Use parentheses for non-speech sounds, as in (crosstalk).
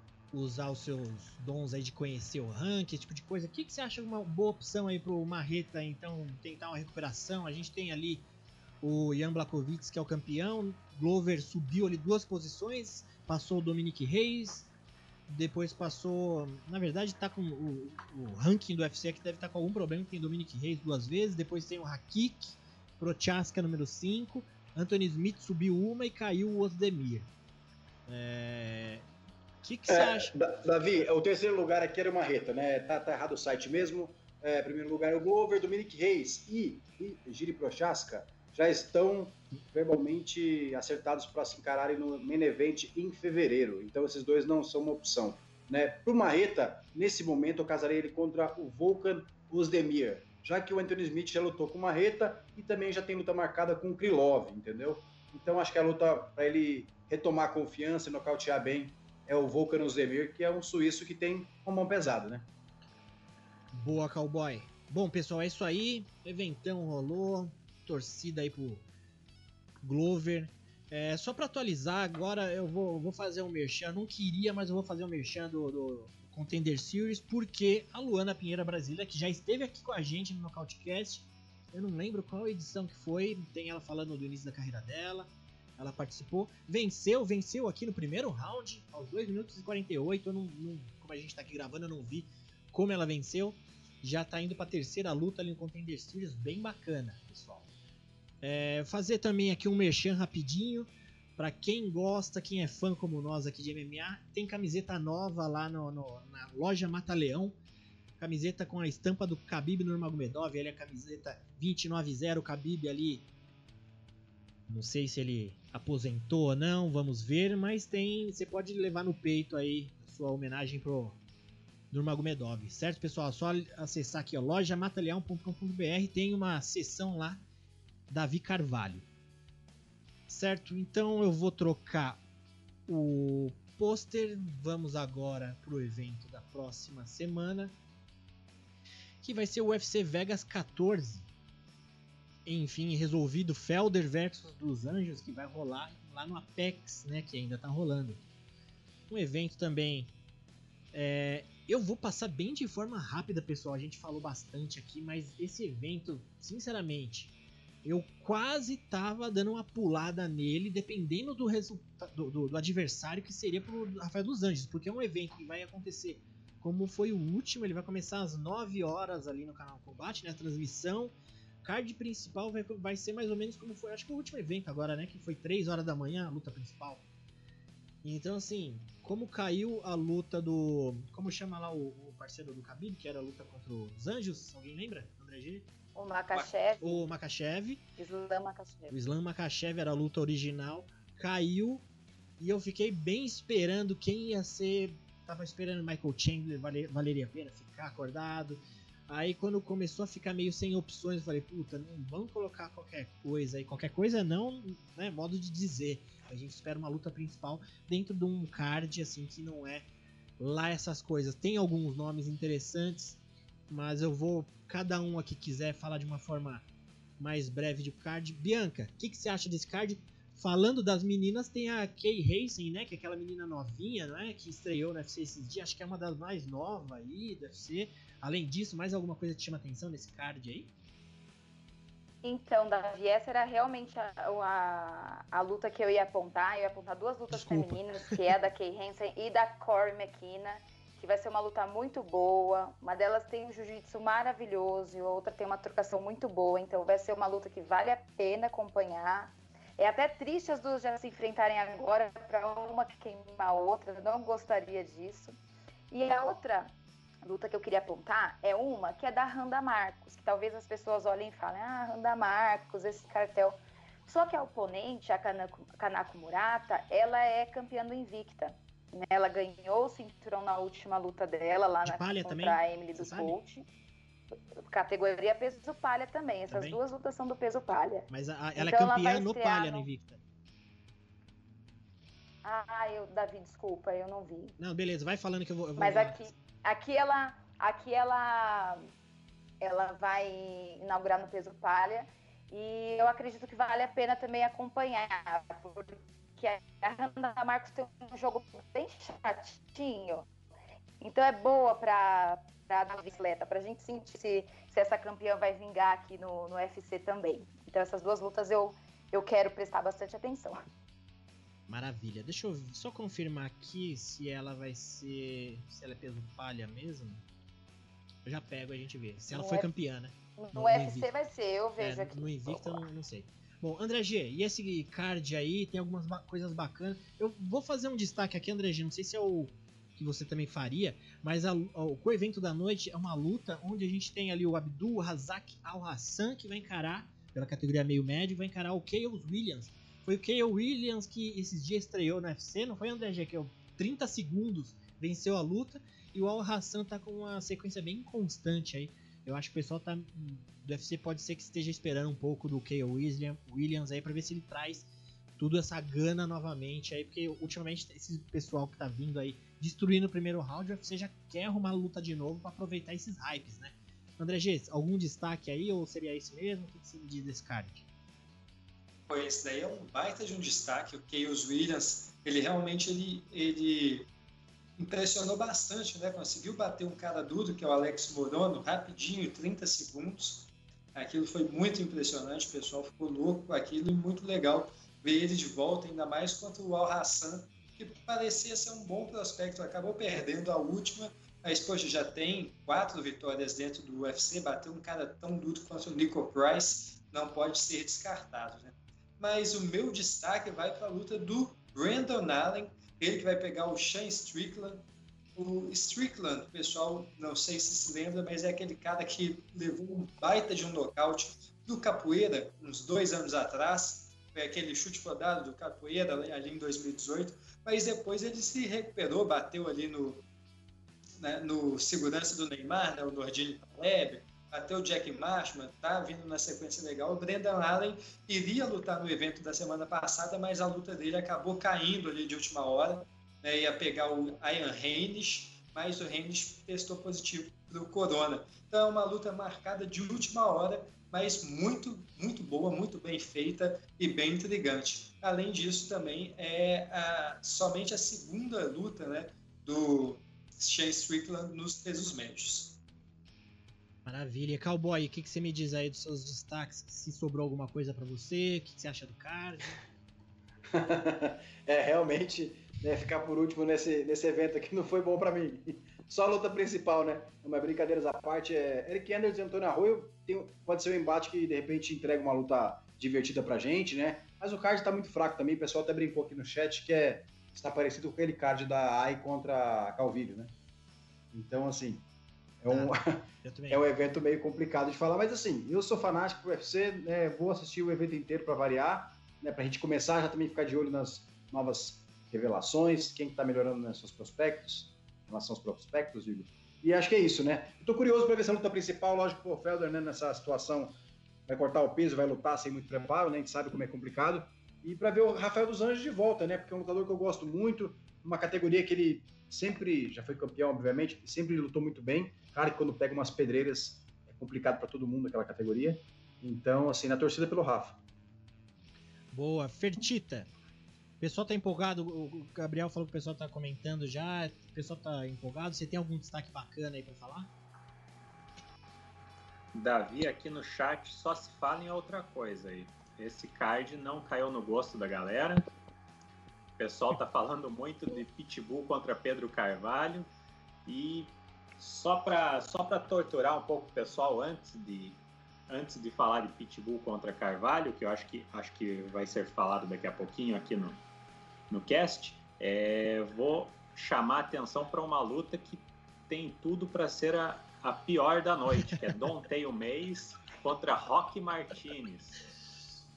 usar os seus dons aí de conhecer o ranking, esse tipo de coisa. O que, que você acha uma boa opção aí pro Marreta, então, tentar uma recuperação? A gente tem ali o Jan Blachowicz, que é o campeão. Glover subiu ali duas posições, passou o Dominic Reis. Depois passou. Na verdade, tá com o, o ranking do UFC que deve estar tá com algum problema. Tem Dominic Reis duas vezes. Depois tem o Hakik, Prochaska número 5. Anthony Smith subiu uma e caiu o Osdemir. É, que, que é, você acha? Davi, o terceiro lugar aqui era o Marreta, né? Tá, tá errado o site mesmo. É, primeiro lugar é o Glover, Dominic Reis e, e Giri Prochaska já estão verbalmente acertados para se encararem no main event em fevereiro. Então esses dois não são uma opção. Né? Para o Marreta, nesse momento eu casaria ele contra o Volkan Ozdemir, já que o Anthony Smith já lutou com o Marreta e também já tem luta marcada com o Krylov, entendeu? Então acho que a luta para ele retomar confiança e nocautear bem é o Volkan Ozdemir, que é um suíço que tem uma mão pesada, né? Boa, cowboy. Bom, pessoal, é isso aí. Eventão rolou. Torcida aí pro Glover. É, só para atualizar, agora eu vou, vou fazer um merchan. Não queria, mas eu vou fazer um merchan do, do Contender Series, porque a Luana Pinheira Brasília, que já esteve aqui com a gente no Nocautecast, eu não lembro qual edição que foi, tem ela falando do início da carreira dela. Ela participou, venceu, venceu aqui no primeiro round, aos 2 minutos e 48. Eu não, não, como a gente tá aqui gravando, eu não vi como ela venceu. Já tá indo pra terceira luta ali no Contender Series, bem bacana, pessoal. É, fazer também aqui um merchan rapidinho. Para quem gosta, quem é fã como nós aqui de MMA, tem camiseta nova lá no, no, na loja Mata Leão. Camiseta com a estampa do Khabib Nurmagomedov, ele é a camiseta 290 Khabib ali não sei se ele aposentou ou não, vamos ver, mas tem, você pode levar no peito aí sua homenagem pro Nurmagomedov, certo pessoal? É só acessar aqui ó, lojamataleão.com.br, tem uma seção lá Davi Carvalho. Certo? Então eu vou trocar o pôster. Vamos agora pro evento da próxima semana, que vai ser o UFC Vegas 14 enfim, resolvido Felder versus dos Anjos, que vai rolar lá no Apex, né, que ainda está rolando. Um evento também é, Eu vou passar bem de forma rápida, pessoal. A gente falou bastante aqui, mas esse evento, sinceramente, eu quase tava dando uma pulada nele, dependendo do resultado do, do, adversário que seria pro Rafael dos Anjos, porque é um evento que vai acontecer como foi o último, ele vai começar às 9 horas ali no canal Combate, né? A transmissão. Card principal vai, vai ser mais ou menos como foi, acho que o último evento agora, né? Que foi 3 horas da manhã, a luta principal. Então, assim, como caiu a luta do. Como chama lá o, o parceiro do Khabib, que era a luta contra os Anjos? Alguém lembra? André G? O Makachev. O Makachev. Islam Makachev. O Islam Makachev era a luta original. Caiu. E eu fiquei bem esperando quem ia ser. Tava esperando Michael Chandler, vale, valeria a pena ficar acordado. Aí quando começou a ficar meio sem opções, eu falei, puta, não vamos colocar qualquer coisa aí. Qualquer coisa não, né? Modo de dizer. A gente espera uma luta principal dentro de um card, assim, que não é lá essas coisas. Tem alguns nomes interessantes, mas eu vou. Cada um aqui quiser falar de uma forma mais breve de card. Bianca, o que, que você acha desse card? Falando das meninas, tem a Kay Racing, né? Que é aquela menina novinha, não é? Que estreou no UFC esses dias. Acho que é uma das mais novas aí do UFC. Além disso, mais alguma coisa te chama atenção nesse card aí? Então, Davi, essa era realmente a, a, a, luta que eu ia apontar. Eu ia apontar duas lutas Desculpa. femininas, que é a da Kay Hansen e da Corey McKenna, que vai ser uma luta muito boa. Uma delas tem um jiu-jitsu maravilhoso e a outra tem uma trocação muito boa. Então, vai ser uma luta que vale a pena acompanhar. É até triste as duas já se enfrentarem agora para uma queimar a outra. Eu não gostaria disso. E a outra luta que eu queria apontar é uma que é da Randa Marcos, que talvez as pessoas olhem e falem: ah, Randa Marcos, esse cartel. Só que a oponente, a Kanako, Kanako Murata, ela é campeã do Invicta. Né? Ela ganhou o cinturão na última luta dela lá De na palha contra também? a Emily do Coach. Categoria peso palha também. Essas Também? duas lutas são do peso palha. Mas a- a- ela Então é ela campeã vai no palha no- no Invicta. Ah, eu, Davi, desculpa, eu não vi. Não, beleza, vai falando que eu vou. eu vou- Mas aqui, aqui ela, aqui ela, ela vai inaugurar no peso palha e eu acredito que vale a pena também acompanhar, porque a Randa Marcos tem um jogo bem chatinho, então é boa para dar bicicleta, para a gente sentir se, se essa campeã vai vingar aqui no, no UFC também. Então essas duas lutas eu eu quero prestar bastante atenção. Maravilha. Deixa eu só confirmar aqui se ela vai ser. Se ela é peso palha mesmo. Eu já pego a gente vê. Se ela No foi F- campeã, né? No, No UFC vai ser, eu vejo É, aqui. No Invicta eu não, não sei. Bom, André G, e esse card aí tem algumas ba- coisas bacanas. Eu vou fazer um destaque aqui, André G, não sei se é o que você também faria, mas a- o co-evento da noite é uma luta onde a gente tem ali o Abdul Razak Al-Hassan que vai encarar, pela categoria meio médio, vai encarar o Chaos Williams. Foi o Chaos Williams que esses dias estreou no UFC, não foi André G, que é o 30 segundos venceu a luta, e o Al-Hassan tá com uma sequência bem constante aí. Eu acho que o pessoal tá, do UFC pode ser que esteja esperando um pouco do William- Williams aí para ver se ele traz tudo essa gana novamente aí, porque ultimamente esse pessoal que tá vindo aí destruindo o primeiro round, o UFC já quer arrumar luta de novo para aproveitar esses hypes, né? André G, algum destaque aí ou seria esse mesmo? O que você me diz desse card? Esse daí é um baita de um destaque. O Chaos Williams, ele realmente ele, ele impressionou bastante, né? Conseguiu bater um cara duro, que é o Alex Morono, rapidinho, 30 segundos. Aquilo foi muito impressionante, o pessoal ficou louco com aquilo e muito legal ver ele de volta, ainda mais contra o Al Hassan, que parecia ser um bom prospecto, acabou perdendo a última, mas poxa, já tem quatro vitórias dentro do UFC, bateu um cara tão duro quanto o Nico Price, não pode ser descartado, né? Mas o meu destaque vai para a luta do Brandon Allen, ele que vai pegar o Sean Strickland. O Strickland, pessoal, não sei se se lembra, mas é aquele cara que levou um baita de um nocaute do Capoeira uns dois anos atrás. Foi aquele chute rodado do Capoeira ali em 2018. Mas depois ele se recuperou, bateu ali no, né, no segurança do Neymar, né, o Nordine Taleb, bateu o Jack Marshman, tá vindo na sequência legal. O Brendan Allen iria lutar no evento da semana passada, mas a luta dele acabou caindo ali de última hora. Né, ia pegar o Ian Reines, mas o Reines testou positivo para o Corona. Então é uma luta marcada de última hora, mas muito, muito boa, muito bem feita e bem intrigante. Além disso, também é a, somente a segunda luta né, do, Chase Strickland nos pesos médios. Maravilha. Cowboy, o que, que você me diz aí dos seus destaques? Se sobrou alguma coisa para você? O que, que você acha do card? (laughs) é, realmente, né, ficar por último nesse, nesse evento aqui não foi bom para mim. Só a luta principal, né? Mas brincadeiras à parte, é Eric Anders e Antônio Arroio tem, pode ser um embate que de repente entrega uma luta divertida pra gente, né? Mas o card tá muito fraco também, o pessoal até brincou aqui no chat que é está parecido com aquele card da AI contra a Calvírio, né? Então, assim, é um, (laughs) ah, é um evento meio complicado de falar, mas assim, eu sou fanático do UFC, né, vou assistir o evento inteiro para variar, né, para a gente começar já também ficar de olho nas novas revelações, quem está melhorando nos seus prospectos, em relação aos prospectos, digo. E acho que é isso, né? Eu tô curioso para ver essa luta principal, lógico que o Felder, né, nessa situação, vai cortar o peso, vai lutar sem muito preparo, né? A gente sabe como é complicado. E para ver o Rafael dos Anjos de volta, né? Porque é um lutador que eu gosto muito, uma categoria que ele sempre já foi campeão, obviamente, sempre lutou muito bem. Claro que quando pega umas pedreiras é complicado para todo mundo aquela categoria. Então, assim, na torcida pelo Rafa. Boa, Fertita. O pessoal tá empolgado, o Gabriel falou que o pessoal tá comentando já, o pessoal tá empolgado. Você tem algum destaque bacana aí para falar? Davi aqui no chat só se fala em outra coisa aí. Esse card não caiu no gosto da galera. O pessoal tá falando muito de Pitbull contra Pedro Carvalho. E só para só torturar um pouco o pessoal antes de, antes de falar de Pitbull contra Carvalho, que eu acho que, acho que vai ser falado daqui a pouquinho aqui no, no cast, é, vou chamar a atenção para uma luta que tem tudo para ser a, a pior da noite, que é Don (laughs) Tail Mays contra Rock Martinez.